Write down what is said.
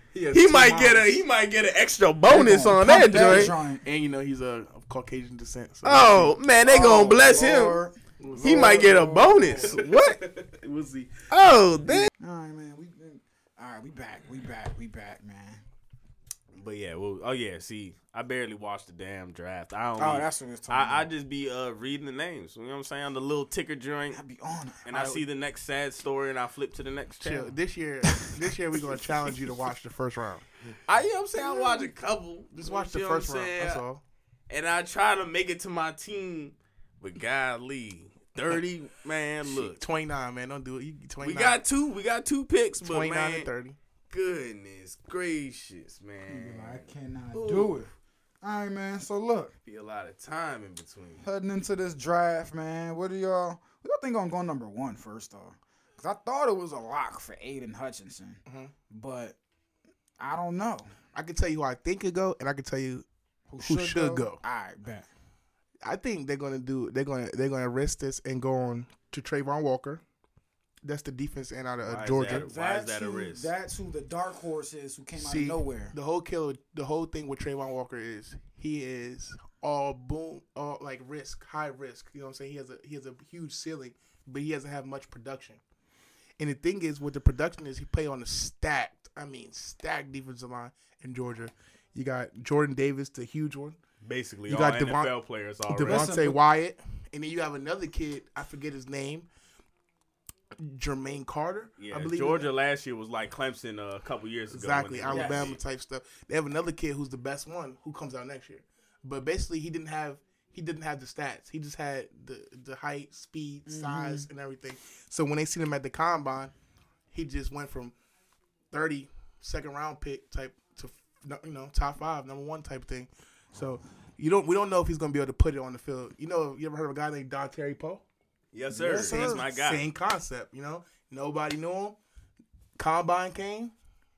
has he two might moms. get a he might get an extra bonus They gonna on pump that joint. joint. And you know he's a of Caucasian descent. So Oh man, they Oh, gonna bless him. Lord. He might get a bonus. What? we'll see. Oh, damn. All right, man. We all right. We back. We back. We back, man. But yeah, well, oh yeah. See, I barely watched the damn draft. I don't. Oh, even- that's what it's talking I, I about. just be uh reading the names. You know what I'm saying? The little ticker joint, I be on it. and I see the next sad story, and I flip to the next Chill. channel. This year, this year we're gonna challenge you to watch the first round. I, you know what I'm saying? I watch a couple. Just You know watch the what I'm first round. saying? That's all. And I try to make it to my team, but golly, thirty man, look. Twenty nine, man. Don't do it. You We twenty nine. got two. We got two picks, but twenty nine man, and thirty. goodness gracious, man, I cannot do it. All right, man. So look, be a lot of time in between. heading into this draft, man. What do y'all? What y'all think gonna go number one first off? Because I thought it was a lock for Aiden Hutchinson, Mm-hmm. Mhm. but I don't know I can tell you who I think could go, and I can tell you Who should go? All right, bet. I think they're gonna do. They're gonna they're gonna risk this and go on to Trayvon Walker. That's the defense end out of Why uh, is Georgia. that? Why is that a who, risk? That's who the dark horse is who came out See, of nowhere. The whole kill. The whole thing with Trayvon Walker is he is all boom, all like risk, high risk. You know what I'm saying? He has a he has a huge ceiling, but he doesn't have much production. And the thing is, with the production is he play on a stacked. I mean, stacked defensive line in Georgia. You got Jordan Davis, the huge one. Basically, You all got Devon- NFL players already. Devontae Listen, Wyatt, and then you have another kid. I forget his name. Jermaine Carter. Yeah, I believe Georgia last year was like Clemson uh, a couple years ago. Exactly, when they were- Alabama type stuff. They have another kid who's the best one who comes out next year. But basically, he didn't have he didn't have the stats. He just had the the height, speed, size, and everything. So when they seen him at the combine, he just went from 30 second round pick type to you know top five, number one type thing. So you don't we don't know if he's gonna be able to put it on the field. You know, you ever heard of a guy named Don Terry Poe? Yes, sir. That's my guy. Same concept, you know. Nobody knew him. Combine came,